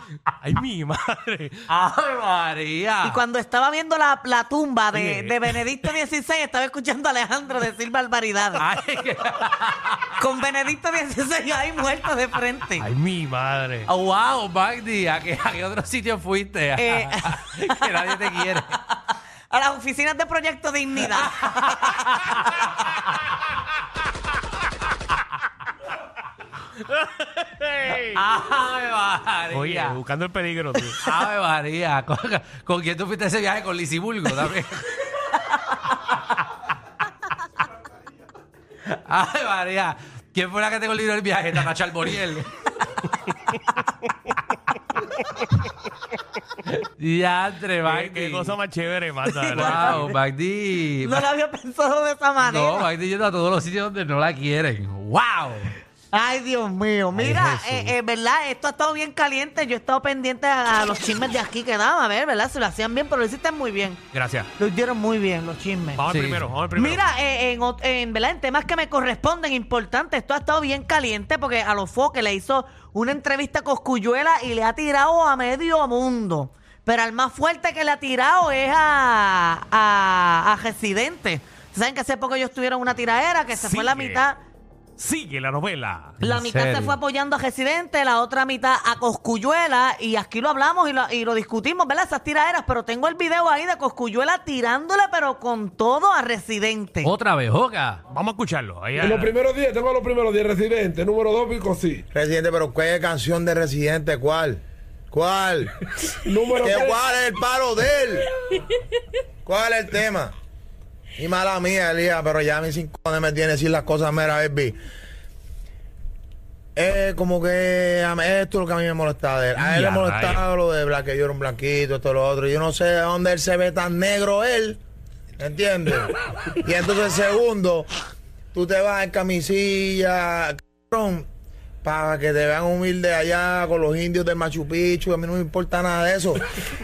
Ay, mi madre. ¡Ay, María! Y cuando estaba viendo la, la tumba de, Oye. de Benedicto XVI, estaba escuchando a Alejandro decir barbaridades. Ay, qué- Con Benedicto XVI ahí muerto de frente. Ay, mi madre. Oh, wow, Magdi, ¿a qué, a qué otro sitio fuiste? Eh. que nadie te quiere. A las oficinas de Proyecto Dignidad. Ey. ¡Ave María! Oye, buscando el peligro, tú. ¡Ave María! ¿Con, con quién tú fuiste a ese viaje? Con Lisibulgo también. ¡Ave María! ¿Quién fue la que te convidó el viaje? Tata Charboniel. Diantre, Qué, Magdi. qué cosa más chévere, mata. ¡Wow, Magdi! No lo había pensado de esa manera. No, Magdi yendo a todos los sitios donde no la quieren. ¡Wow! Ay, Dios mío. Mira, eh, eh, ¿verdad? Esto ha estado bien caliente. Yo he estado pendiente a, a los chismes de aquí que daban. A ver, ¿verdad? Se lo hacían bien, pero lo hiciste muy bien. Gracias. Lo hicieron muy bien, los chismes. Vamos al Sí. primero, vamos al primero. Mira, eh, en, ot- en, ¿verdad? en temas que me corresponden, importantes, esto ha estado bien caliente porque a los foques le hizo una entrevista a Cosculluela y le ha tirado a medio mundo. Pero al más fuerte que le ha tirado es a, a, a Residente. Saben que hace poco ellos tuvieron una tiradera que se fue la Sigue. mitad. Sigue la novela. La ¿En mitad se serio? fue apoyando a Residente, la otra mitad a Cosculluela y aquí lo hablamos y lo, y lo discutimos, ¿verdad? Esas tiraderas, pero tengo el video ahí de Cosculluela tirándole, pero con todo a Residente. Otra vez, Joca. Vamos a escucharlo. Ahí En los a- primeros 10, tengo los primeros 10 residentes. Número 2, Pico sí. Residente, pero ¿qué canción de Residente? ¿Cuál? ¿Cuál? Número ¿Qué, 3, ¿Cuál es el palo de él? ¿Cuál es el tema? Y mala mía, Elías, pero ya a mí sin cojones me tiene decir las cosas mera, baby. Eh, como que a mí- esto es lo que a mí me molesta de él. A él Ya, le molestaba rayos. lo de Black, que yo era un blanquito, esto, lo otro. Yo no sé de dónde él se ve tan negro él. ¿Entiendes? y entonces, segundo, tú te vas en camisilla, cabrón, para que te vean humilde allá con los indios del Machu Picchu. A mí no me importa nada de eso.